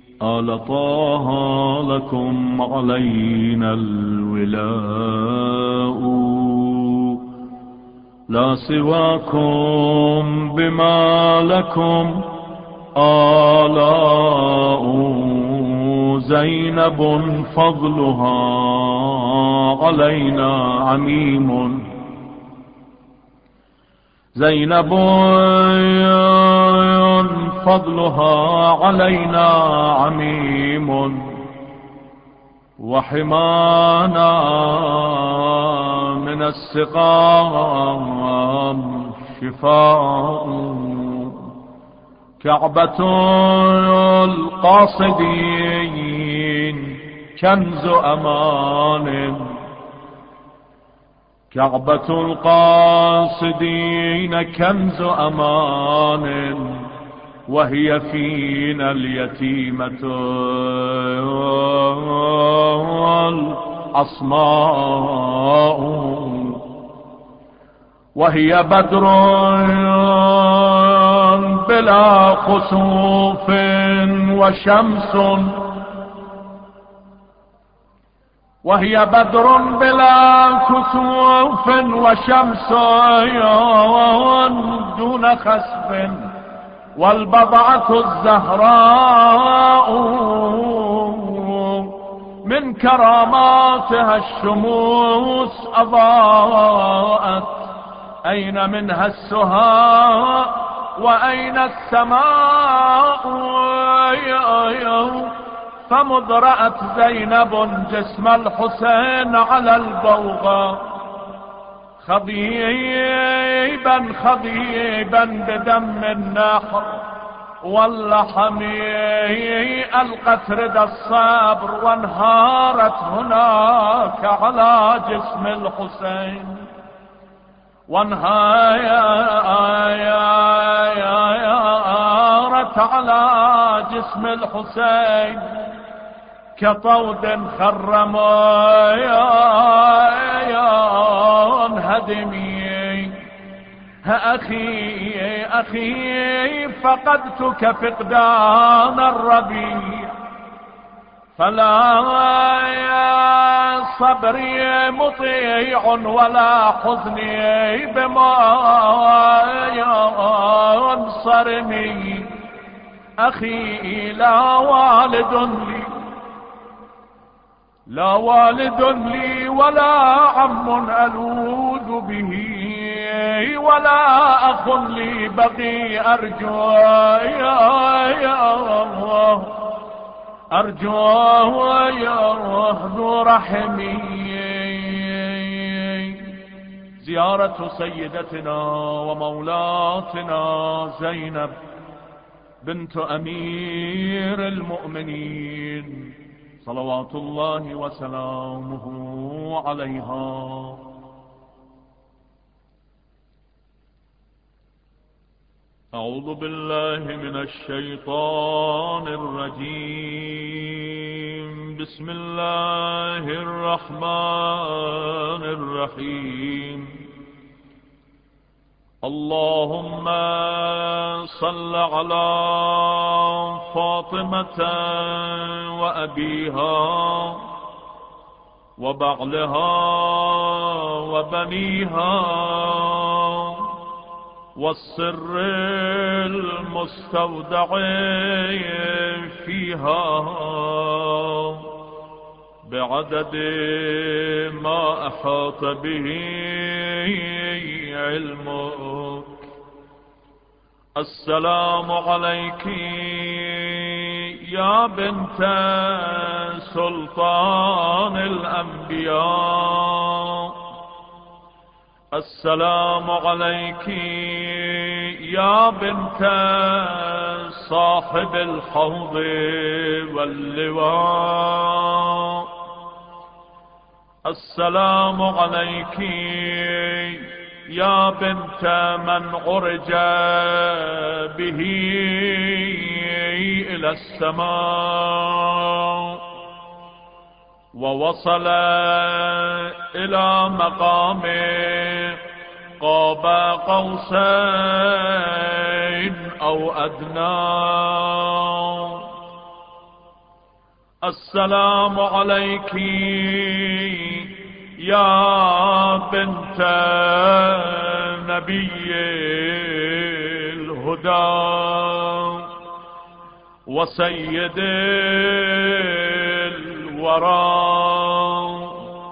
آل طه لكم علينا الولاء. لا سواكم بما لكم. آلاء زينب فضلها علينا عميم. زينب فضلها علينا عميم وحمانا من السقام شفاء. كعبة القاصدين كنز أمان. كعبة القاصدين كنز أمان وهي فينا اليتيمة الأصماء. وهي بدر بلا خسوف وشمس وهي بدر بلا كسوف وشمس دون خسف والبضعة الزهراء من كراماتها الشموس أضاءت. أين منها السهاء وأين السماء؟ فمذ رأت زينب جسم الحسين على البوغة خضيبا خضيبا بدم النحر واللحم ألقت ردى الصبر وانهارت هناك على جسم الحسين. وانهارت على جسم الحسين. كطود خرم هدمي. أخي أخي فقدتك فقدان الربيع. فلا صبري مطيع ولا حزني بما ينصرني أخي لا والد لي لا والد لي ولا عم ألوذ به ولا أخ لي بقي أرجو يا يا الله. أرجوه يا ذو رحمي. زيارة سيدتنا ومولاتنا زينب بنت أمير المؤمنين. صلوات الله وسلامه عليها. أعوذ بالله من الشيطان الرجيم. بسم الله الرحمن الرحيم. اللهم صل على فاطمة وأبيها وبعلها وبنيها والسر المستودع فيها بعدد ما أحاط به علمك. السلام عليك يا بنت سلطان الأنبياء. السلام عليك يا بنت صاحب الحوض واللواء. السلام عليك يا بنت من عرج به إلى السماء ووصل إلى مقام قاب قوسين أو أدنى. السلام عليك يا بنت نبي الهدى وسيد الورى